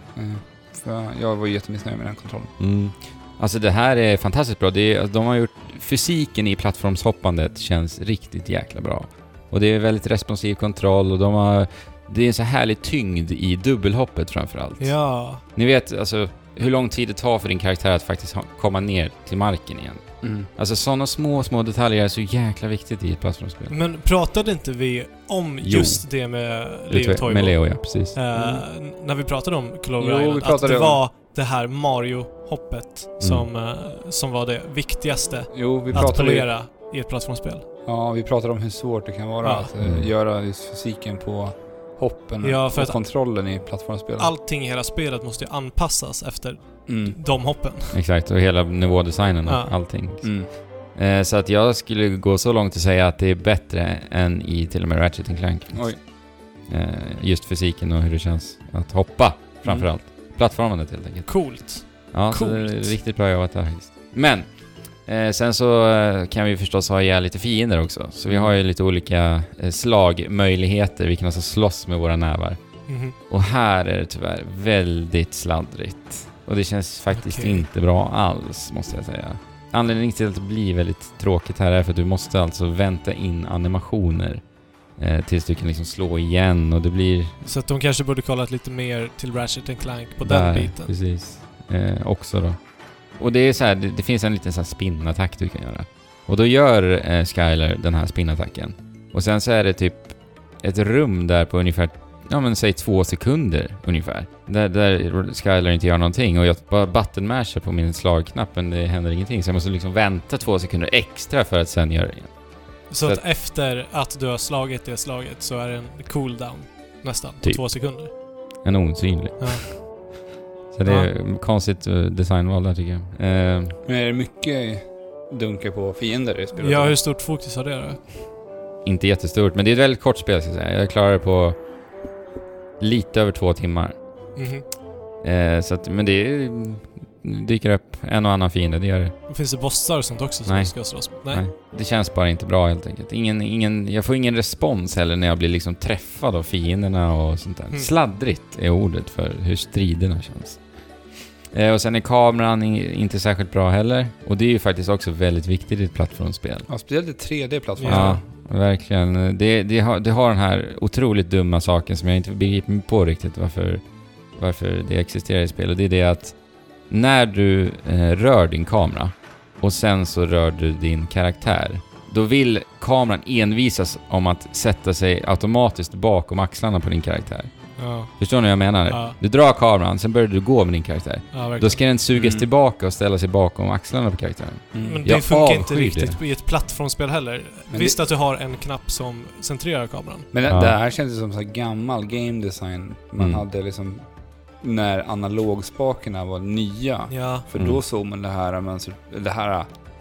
Nej. För jag var ju jättemissnöjd med den kontrollen. Mm. Alltså det här är fantastiskt bra. Det är, alltså, de har gjort... Fysiken i plattformshoppandet känns riktigt jäkla bra. Och det är väldigt responsiv kontroll och de har... Det är en så härlig tyngd i dubbelhoppet framförallt. Ja. Ni vet alltså hur lång tid det tar för din karaktär att faktiskt ha, komma ner till marken igen. Alltså sådana små, små detaljer är så jäkla viktigt i ett plattformsspel. Men pratade inte vi om Jo. just det med Leo Utve- Toivo? Med Leo, ja. Precis. Eh, n- När vi pratade om Clover Mm. Jo, vi Island, att pratade det om- var det här Mario-hoppet Mm. som, eh, som var det viktigaste Jo, vi att pratade, ju, polera i ett plattformsspel. ja, vi pratade om hur svårt det kan vara Ja. att eh, Mm. göra just fysiken på hoppen Ja, för och att- kontrollen i plattformsspelen. Allting i hela spelet måste ju anpassas efter Mm. de hoppen. Exakt, och hela nivådesignen och Ja. allting. Mm. Eh, så att jag skulle gå så långt att säga att det är bättre än i till och med Ratchet Clank. Oj. Eh, just fysiken och hur det känns att hoppa Mm. framförallt. Plattformandet helt enkelt. Coolt. Ja, så det är Coolt. riktigt bra jobbat där faktiskt. Men! Eh, sen så eh, kan vi förstås ha ihjäl lite fiender också. Så vi har ju lite olika eh, slagmöjligheter. Vi kan alltså slåss med våra nävar. Mhm. Och här är det tyvärr väldigt sladdrigt. Och det känns faktiskt Okej. inte bra alls, måste jag säga. Anledningen till att det blir väldigt tråkigt här är för att du måste alltså vänta in animationer eh, tills du kan liksom slå igen och det blir... Så att de kanske borde kollat lite mer till Ratchet and Clank på den där, biten. Precis. Eh, också då. Och det är så här, det, det finns en liten så här spinnattack du kan göra. Och då gör eh, Skyler den här spinnattacken. Och sen så är det typ ett rum där på ungefär, ja men säg två sekunder ungefär. Där, där Skyler inte gör någonting och jag bara buttonmashar på min slagknapp men det händer ingenting. Så jag måste liksom vänta två sekunder extra för att sen göra det igen. Så att Så efter att du har slagit det slaget så är det en cooldown nästan, på Typ. två sekunder. En osynlig. Ja. Så det är konstigt eh, designval där tycker jag. Eh, Mm. Men är det mycket dunker på fiender i spelet? Ja, hur stort fokus har det då? inte jättestort, men det är ett väldigt kort spel ska jag säga. Jag klarar det på lite över två timmar. Mhm. Eh, så att, men det är, dyker upp en och annan fiende, det gör det. Finns det bossar och sånt också som Nej. du ska slåss med? Nej. Nej. Det känns bara inte bra helt enkelt. Ingen, ingen, jag får ingen respons heller när jag blir liksom träffad av fienderna och sånt där. Mm. Sladdrigt är ordet för hur striderna känns. Eh, och sen är kameran i- inte särskilt bra heller. Och det är ju faktiskt också väldigt viktigt i ett plattformsspel. Ja, speciellt i 3D-plattformar. Ja, verkligen. Det, det, har, det har den här otroligt dumma saken som jag inte begriper mig på riktigt varför, varför det existerar i spel. Och det är det att när du eh, rör din kamera och sen så rör du din karaktär, då vill kameran envisas om att sätta sig automatiskt bakom axlarna på din karaktär. Ja, Förstår ni vad jag menar? ja, Du drar kameran, sen börjar du gå med din karaktär. ja Då verkligen. ska den sugas Mm. tillbaka och ställa sig bakom axlarna på karaktären. Men Mm. Jag det funkar inte avskyr riktigt i ett plattformsspel heller. Men Visst att du har en knapp som centrerar kameran. Men det- Ja. det här kändes som så här gammal game design. Man Mm. hade liksom när analogspakerna var nya. Ja. För Mm. då såg man det här, mönster, det här